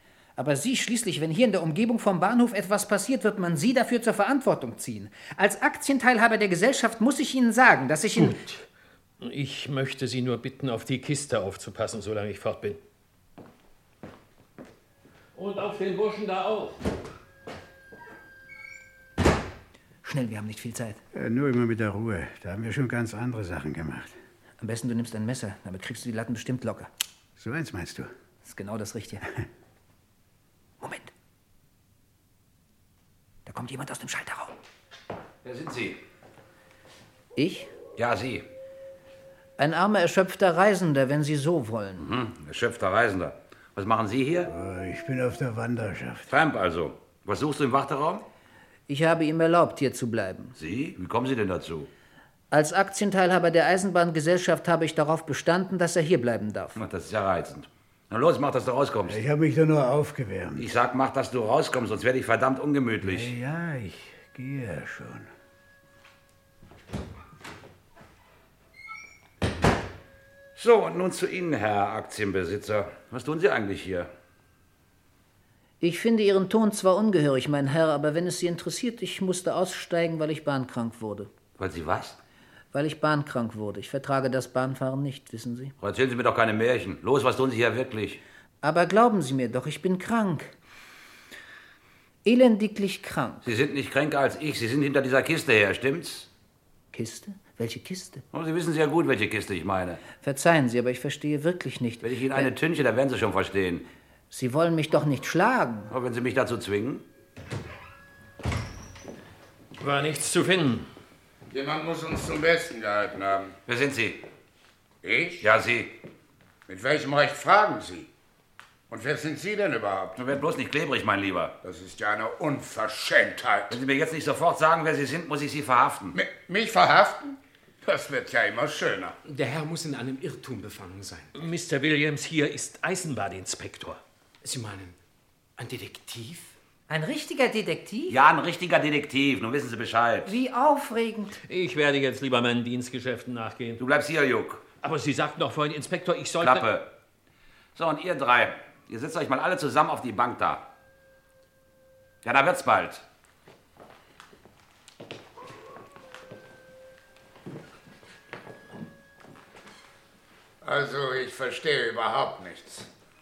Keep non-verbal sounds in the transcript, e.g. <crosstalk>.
Aber Sie schließlich, wenn hier in der Umgebung vom Bahnhof etwas passiert, wird man Sie dafür zur Verantwortung ziehen. Als Aktienteilhaber der Gesellschaft muss ich Ihnen sagen, dass ich in. Ich möchte Sie nur bitten, auf die Kiste aufzupassen, solange ich fort bin. Und auf den Burschen da auch. Schnell, wir haben nicht viel Zeit. Äh, nur immer mit der Ruhe. Da haben wir schon ganz andere Sachen gemacht. Am besten du nimmst ein Messer, damit kriegst du die Latten bestimmt locker. So eins meinst du? Das ist genau das Richtige. <laughs> Moment. Da kommt jemand aus dem Schalterraum. Wer sind Sie? Ich? Ja, Sie. Ein armer, erschöpfter Reisender, wenn Sie so wollen. Hm, erschöpfter Reisender. Was machen Sie hier? Äh, Ich bin auf der Wanderschaft. Tramp also. Was suchst du im Warteraum? Ich habe ihm erlaubt, hier zu bleiben. Sie? Wie kommen Sie denn dazu? Als Aktienteilhaber der Eisenbahngesellschaft habe ich darauf bestanden, dass er hier bleiben darf. Ach, Hm, das ist ja reizend. Na los, mach, dass du rauskommst. Ich habe mich da nur aufgewärmt. Ich sag, mach, dass du rauskommst, sonst werde ich verdammt ungemütlich. Ja, ich gehe schon. So, und nun zu Ihnen, Herr Aktienbesitzer. Was tun Sie eigentlich hier? Ich finde Ihren Ton zwar ungehörig, mein Herr, aber wenn es Sie interessiert, ich musste aussteigen, weil ich bahnkrank wurde. Weil Sie was? Weil ich bahnkrank wurde. Ich vertrage das Bahnfahren nicht, wissen Sie. Erzählen Sie mir doch keine Märchen. Los, was tun Sie hier wirklich? Aber glauben Sie mir doch, ich bin krank. Elendiglich krank. Sie sind nicht kränker als ich. Sie sind hinter dieser Kiste her, stimmt's? Kiste? Welche Kiste? Oh, Sie wissen sehr gut, welche Kiste ich meine. Verzeihen Sie, aber ich verstehe wirklich nicht. Wenn ich Ihnen eine tünche, da werden Sie schon verstehen. Sie wollen mich doch nicht schlagen. Aber wenn Sie mich dazu zwingen? War nichts zu finden. Jemand muss uns zum Besten gehalten haben. Wer sind Sie? Ich? Ja, Sie. Mit welchem Recht fragen Sie? Und wer sind Sie denn überhaupt? Du wirst bloß nicht klebrig, mein Lieber. Das ist ja eine Unverschämtheit. Wenn Sie mir jetzt nicht sofort sagen, wer Sie sind, muss ich Sie verhaften. Mi- mich verhaften? Das wird ja immer schöner. Der Herr muss in einem Irrtum befangen sein. Mr. Williams hier ist Eisenbahninspektor. Sie meinen, ein Detektiv? Ein richtiger Detektiv? Ja, ein richtiger Detektiv. Nun wissen Sie Bescheid. Wie aufregend. Ich werde jetzt lieber meinen Dienstgeschäften nachgehen. Du bleibst hier, Juck. Aber Sie sagten doch vorhin, Inspektor, ich sollte... Klappe. So, und ihr drei. Ihr setzt euch mal alle zusammen auf die Bank da. Ja, da wird's bald. Also, ich verstehe überhaupt nichts.